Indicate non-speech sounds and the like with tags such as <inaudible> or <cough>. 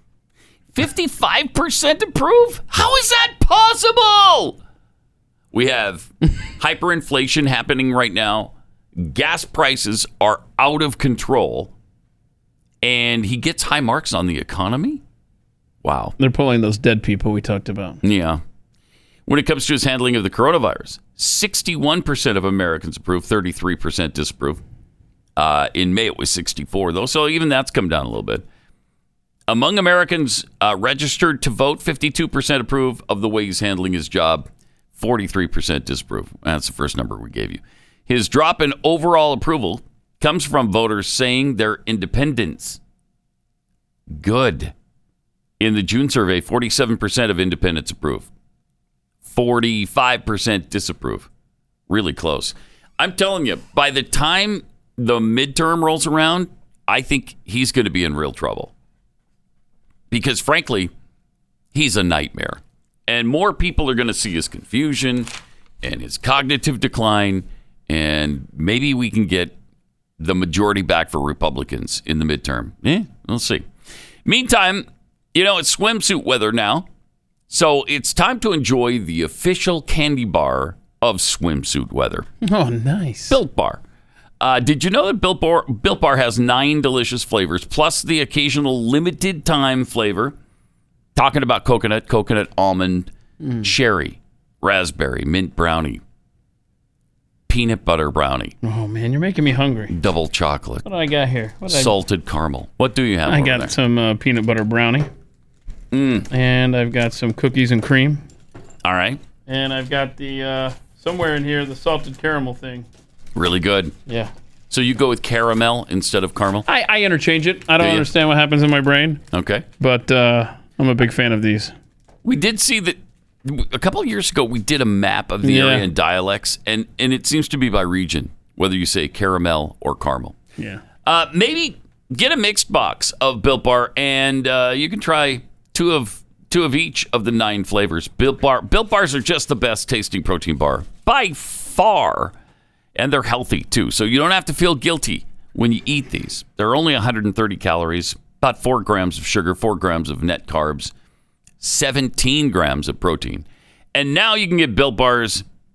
55% approve? How is that possible? We have hyperinflation happening right now. Gas prices are out of control. And he gets high marks on the economy? Wow. They're pulling those dead people we talked about. Yeah. When it comes to his handling of the coronavirus, 61% of Americans approve, 33% disapprove. Uh, in May, it was 64, though, so even that's come down a little bit. Among Americans uh, registered to vote, 52% approve of the way he's handling his job, 43% disapprove. That's the first number we gave you. His drop in overall approval comes from voters saying their independence. Good. In the June survey, 47% of independents approve, 45% disapprove. Really close. I'm telling you, by the time the midterm rolls around, I think he's going to be in real trouble. Because frankly, he's a nightmare. And more people are going to see his confusion and his cognitive decline. And maybe we can get the majority back for Republicans in the midterm. Eh, we'll see. Meantime, you know, it's swimsuit weather now. So it's time to enjoy the <laughs> official candy bar of swimsuit weather <laughs> Oh, nice. Built Bar. Uh, did you know that Built Bar, Built Bar has nine delicious flavors, plus the occasional limited time flavor? Talking about coconut, coconut almond, Mm. cherry, raspberry, mint brownie, peanut butter <laughs> brownie, Oh man, you're making me hungry. double chocolate, What do I got here? What do I, salted caramel. What do you have? I over got there? some uh, peanut butter brownie. And I've got some cookies and cream. All right, And I've got the uh, somewhere in here the salted caramel thing. really good. Yeah. So you go with caramel instead of caramel. I, I interchange it. I don't you? understand what happens in my brain, Okay. but uh, I'm a big fan of these. We did see that a couple of years ago. We did a map of the Yeah. area and dialects, and and it seems to be by region whether you say caramel or caramel. Yeah. Uh, maybe get a mixed box of Built Bar, and uh, you can try two of two of each of the nine flavors. Built Bar Built Bars are just the best tasting protein bar by far, and they're healthy too. So you don't have to feel guilty when you eat these. They're only 130 calories, about four grams of sugar, four grams of net carbs, 17 grams of protein, and now you can get Built Bars